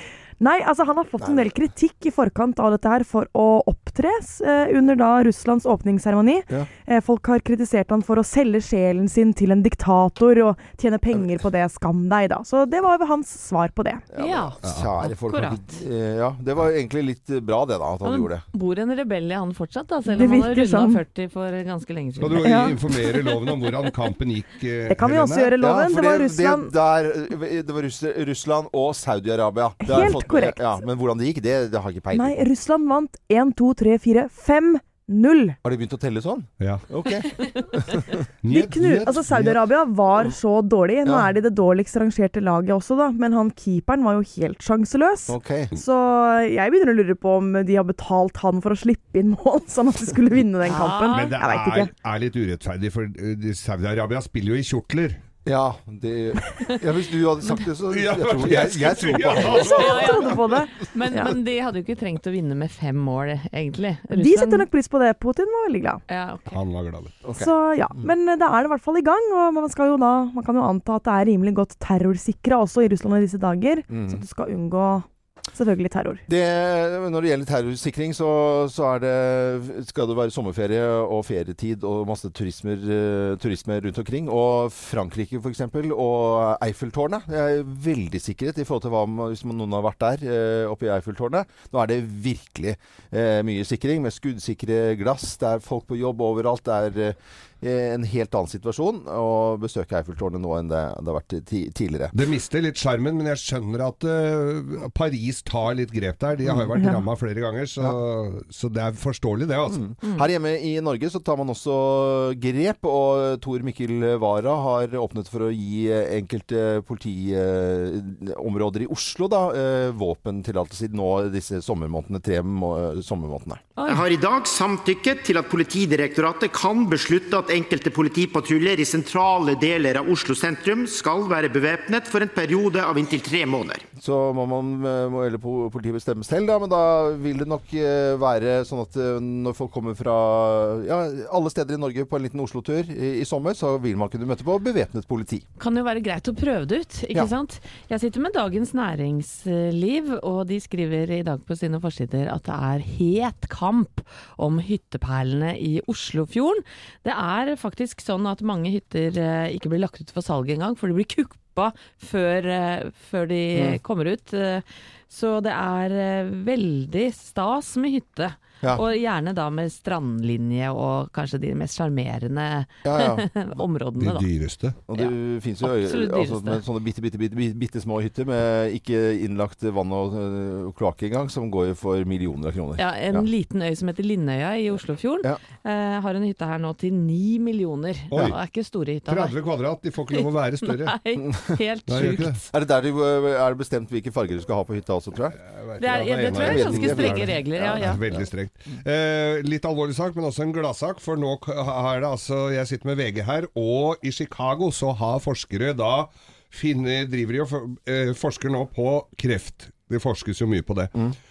Nei, altså han har fått en del kritikk i forkant av dette her for å opptre eh, under da Russlands åpningsseremoni. Ja. Eh, folk har kritisert han for å selge sjelen sin til en diktator og tjene penger på det. Skam deg, da. Så det var hans svar på det. Ja. Kjære folk. Akkurat. eh, Ja, det var egentlig litt eh, bra det, da, at han Han gjorde det. bor en rebell i han fortsatt, da, selv Det om han har virker runda sånn. 40 for ganske lenge Skal siden. du Ja. informere loven om hvordan kampen gikk? eh, Det kan vi også gjøre, Ja, Loven. for det var Russland. Det, der, eh, det var Russ- Russland og Saudi-Arabia. Det har jeg Helt fått med- korrekt. Ja, men hvordan det gikk, det, det har jeg ikke Nei, peiling på. Russland vant 1, 2, 3, 4, 5. 0. Har de begynt å telle sånn? Ja. Ok. De knu, altså Saudi-Arabia var så dårlig. Nå Ja. er de det dårligst rangerte laget også, da. Men han keeperen var jo helt sjanseløs. ok. Så jeg begynner å lure på om de har betalt han for å slippe inn mål, sånn at de skulle vinne den kampen. Ah. Men det jeg veit ikke. er, er litt urettferdig, for eh, de- Saudi-Arabia spiller jo i kjortler. Ja, det, ja, hvis du hadde sagt det, så Ja, Jeg tror, jeg, jeg tror på han. Så jeg trodde på det. Men, Ja. men de hadde jo ikke trengt å vinne med fem mål, egentlig. De setter nok pris på det. Putin var veldig glad. ja, ok. Han var glad. Ok. Så ja, Men da er det i hvert fall i gang. Og man, skal jo da, man kan jo anta at det er rimelig godt terrorsikra også i Russland i disse dager. Så Mm. Mm. at du skal unngå selvfølgelig terror. Det, når det gjelder terrorsikring, så, så er det, skal det være sommerferie og ferietid og masse turismer, eh, turisme rundt omkring. Og Frankrike f.eks. og Eiffeltårnet. Det er veldig sikret i forhold til hva, man- hvis man- noen har vært der eh, oppe i Eiffeltårnet. Nå er det virkelig eh, mye sikring med skuddsikre glass. Det er folk på jobb overalt. Det er eh, en helt annen situasjon å besøke Eiffeltårnet nå enn det, det har vært ti tidligere. Det mister litt sjarmen, men jeg skjønner at eh, Paris tar litt grep der. De har Mm. jo vært Ja. ramma flere ganger, så, så det er forståelig det. altså. Mm. Her hjemme i Norge så tar man også grep, og Tor Mikkel Wara har åpnet for å gi enkelte politiområder i Oslo da, eh, våpentillatelse nå disse sommermånedene, tre må sommermånedene. Jeg har i dag samtykket til at Politidirektoratet kan beslutte at enkelte politipatruljer i sentrale deler av Oslo sentrum skal være bevæpnet for en periode av inntil tre måneder. Så må man, eh, må eller po- politiet bestemme selv, da, men da vil det nok eh, være sånn at eh, når folk kommer fra ja, alle steder i Norge på en liten Oslo-tur i, i sommer, så vil man kunne møte på bevæpnet politi. kan jo være greit å prøve det ut, ikke Ja. sant? Jeg sitter med Dagens Næringsliv, og de skriver i dag på sine forsider at det er het kamp om hytteperlene i Oslofjorden. Det er faktisk sånn at mange hytter eh, ikke blir lagt ut for salg engang, for de blir kuppa før, eh, før de Mm. kommer ut. eh, Så det er eh, veldig stas med hytte. Ja. Og gjerne da med strandlinje og kanskje de mest sjarmerende eh, Ja, ja. områdene, De da. dyreste. Og det finnes jo øy- absolutt altså, dyreste. med sånne bitte, bitte, bitte, bitte, bitte små hytter med ikke innlagt vann og øh, kloakk engang, som går jo for millioner av kroner. Ja, en liten øy som heter Lindøya i Oslofjorden. Ja. Eh, har en hytte her nå til ni millioner. Oi. Det er ikke store hytta. nei. 30 kvadrat, de får ikke lov å være større. Nei, helt Nei, gjør ikke sjukt. Er det der du, øh, er det bestemt hvilke farger du skal ha på hytta også, tror jeg? Det, er, ja, det tror jeg er vet ganske ikke. strenge regler, ja. ja. Veldig strengt. Eh, litt alvorlig sak, men også en gladsak. For nå k- er det altså Jeg sitter med VG her, og i Chicago så har forskere da finner, Driver de og for- eh, forsker nå på kreft. Det forskes jo mye på det. Mm.